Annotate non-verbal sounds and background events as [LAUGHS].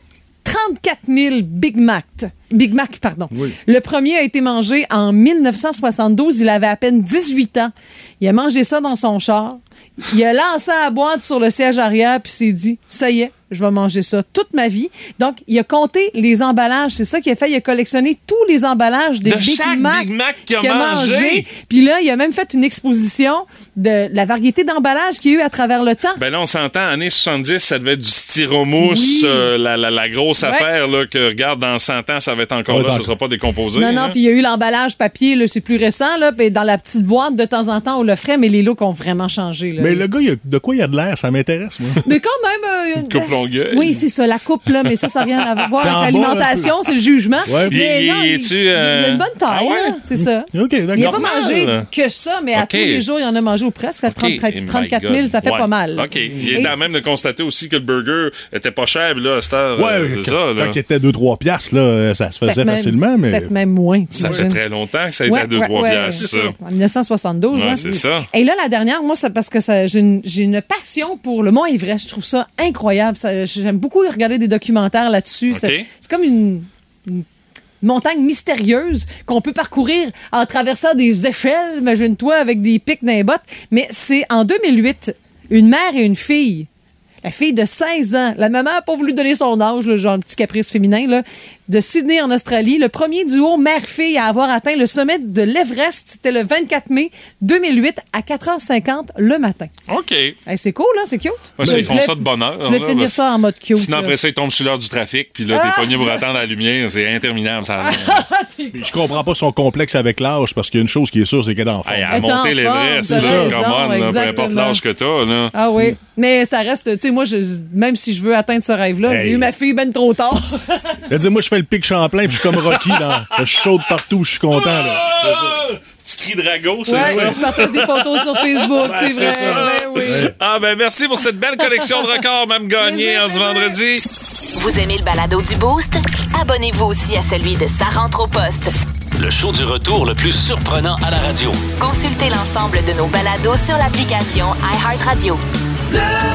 34 000 Big Mac. Big Mac, pardon. Le premier a été mangé en 1972. Il avait à peine 18 ans. Il a mangé ça dans son char. Il a lancé la boîte sur le siège arrière, puis s'est dit, ça y est, je vais manger ça toute ma vie. Donc, il a compté les emballages. C'est ça qu'il a fait. Il a collectionné tous les emballages des De Big chaque Mac Big Mac qu'il a mangé. Puis là, il a même fait une exposition de la variété d'emballages qu'il y a eu à travers le temps. Ben là, on s'entend, années 70, ça devait être du styromousse, Oui. euh, la, la- la grosse Ouais. affaire, là, que regarde, dans 100 ans, ça va être encore Ouais, là, ce donc- sera pas décomposé. non, non, hein. puis il y a eu l'emballage papier, là, c'est plus récent, là, puis dans la petite boîte, de temps en temps, on le ferait, mais les looks ont vraiment changé. Là. Mais le gars, il a- de quoi il a de l'air, ça m'intéresse, [LAUGHS] moi. Mais quand même... euh, Une coupe longueuil. Oui, c'est ça, la coupe, là, mais ça, ça n'a rien à voir Dans avec bas, l'alimentation, c'est le jugement. Ouais. Mm. Il- Mais il- non, il- est-tu, euh, il a une bonne taille, ah ouais? là, c'est ça. OK, Il n'a pas d'accord. Normal. mangé que ça, mais à OK. tous les jours, il en a mangé ou presque. À 30, OK, oh my 34 000, God. ça fait Ouais. pas mal. OK. Il est Et- quand même de constater aussi que le burger était pas cher, là, à cette heure. Ouais, euh, c'est ça, quand là. il était 2-3 piastres, là, euh, ça, ça se faisait Peut-être même- facilement, mais. Peut-être même moins. Ça fait t'imagines. très longtemps que ça a été Ouais, à 2-3 ouais, ouais, piastres, c'est ça. ça. En 1972. Ouais, hein. c'est ça. Et là, la dernière, moi, c'est parce que ça- j'ai une, j'ai une passion pour le Mont Everest. Je trouve ça incroyable. Ça- J'aime beaucoup regarder des documentaires là-dessus. Ok. C'est c'est comme une, une montagne mystérieuse qu'on peut parcourir en traversant des échelles, imagine-toi, avec des pics d'un bottes. Mais c'est en 2008, une mère et une fille. La fille de 16 ans, la maman n'a pas voulu donner son âge, là, genre un petit caprice féminin, là, de Sydney en Australie. Le premier duo mère-fille à avoir atteint le sommet de l'Everest, c'était le 24 mai 2008 à 4h50 le matin. OK. Hey, c'est cool, hein? c'est cute. Ouais, ça, Je ils font voulais- ça de bonne heure, Je vais là, finir parce- ça en mode cute. Sinon, là. Ah! après ça, ils tombent sur l'heure du trafic, puis là, t'es pogné pour attendre à la lumière. C'est interminable, ça. Je comprends pas son complexe avec l'âge parce qu'il y a une chose qui est sûre, c'est qu'elle est en forme. Hey, ah. à Étant en monter l'Everest, là, forme, t'as come on, raison, là, peu importe exactement. l'âge que t'as, là. Ah Hmm. oui, mais ça reste, tu sais, moi, je, même si je veux atteindre ce rêve-là, Hey. j'ai eu ma fille ben trop [LAUGHS] tard. Elle dit Moi, je fais le pic Champlain, puis je suis comme Rocky, là. Je chaude partout, je suis content, là. Ah! Tu cries Drago, c'est ouais, ça? tu partages des photos sur Facebook, c'est vrai. Ben oui. Ah, ben merci pour cette belle collection de records, même gagnée Plaisir, en ce plaisir. vendredi. Vous aimez le balado du Boost? Abonnez-vous aussi à celui de Sa rentre au poste. Le show du retour le plus surprenant à la radio. Consultez l'ensemble de nos balados sur l'application iHeartRadio.